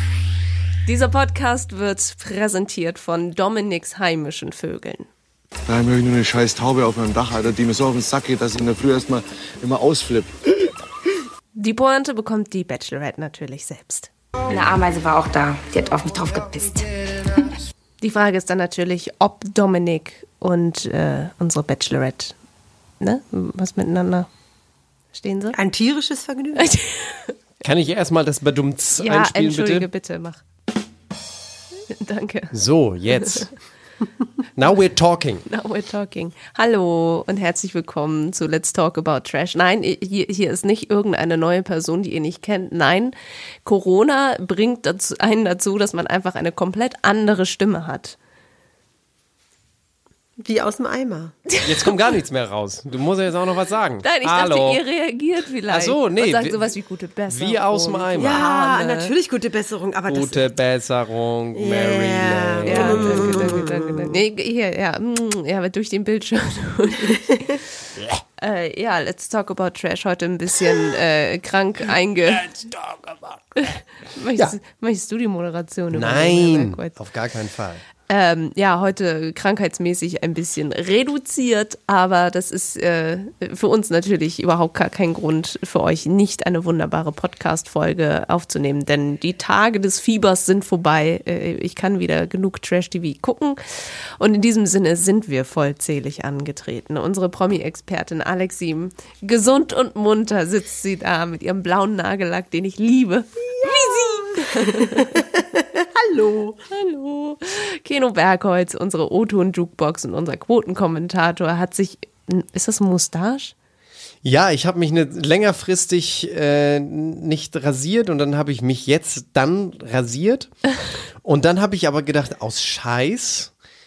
Dieser Podcast wird präsentiert von Dominiks heimischen Vögeln. Da habe ich nur eine scheiß Taube auf meinem Dach, Alter, die mir so auf den Sack geht, dass ich in der Früh erstmal immer ausflippe. Die Pointe bekommt die Bachelorette natürlich selbst. Eine Ameise war auch da. Die hat auf mich drauf gepisst. Die Frage ist dann natürlich, ob Dominik und äh, unsere Bachelorette, ne, was miteinander stehen sie? Ein tierisches Vergnügen. Kann ich erstmal das Badumts ja, einspielen, entschuldige bitte? bitte, mach. Danke. So, jetzt. Now we're talking. Now we're talking. Hallo und herzlich willkommen zu Let's Talk About Trash. Nein, hier, hier ist nicht irgendeine neue Person, die ihr nicht kennt. Nein, Corona bringt dazu, einen dazu, dass man einfach eine komplett andere Stimme hat. Wie aus dem Eimer. Jetzt kommt gar nichts mehr raus. Du musst ja jetzt auch noch was sagen. Nein, ich Hallo. dachte, ihr reagiert vielleicht. Ach so, nee, Und sagt sowas wie gute Besserung. wie aus dem Eimer. Ja, Ahne. natürlich gute Besserung, aber Gute Besserung, Mary Lane. Ja, danke, danke, danke, danke. Nee, hier, ja, mm, ja, aber durch den Bildschirm. äh, ja, let's talk about Trash. Heute ein bisschen äh, krank einge. Let's talk about. möchtest, möchtest du die Moderation übernehmen? Nein, auf gar keinen Fall. Ähm, ja, heute krankheitsmäßig ein bisschen reduziert, aber das ist äh, für uns natürlich überhaupt gar kein Grund für euch, nicht eine wunderbare Podcast-Folge aufzunehmen, denn die Tage des Fiebers sind vorbei. Äh, ich kann wieder genug Trash-TV gucken und in diesem Sinne sind wir vollzählig angetreten. Unsere Promi-Expertin Alexim, gesund und munter sitzt sie da mit ihrem blauen Nagellack, den ich liebe. Wie sie! hallo. Hallo. Keno Bergholz, unsere O-Ton-Jukebox und unser Quotenkommentator hat sich, ist das ein Mustache? Ja, ich habe mich ne, längerfristig äh, nicht rasiert und dann habe ich mich jetzt dann rasiert. Und dann habe ich aber gedacht, aus Scheiß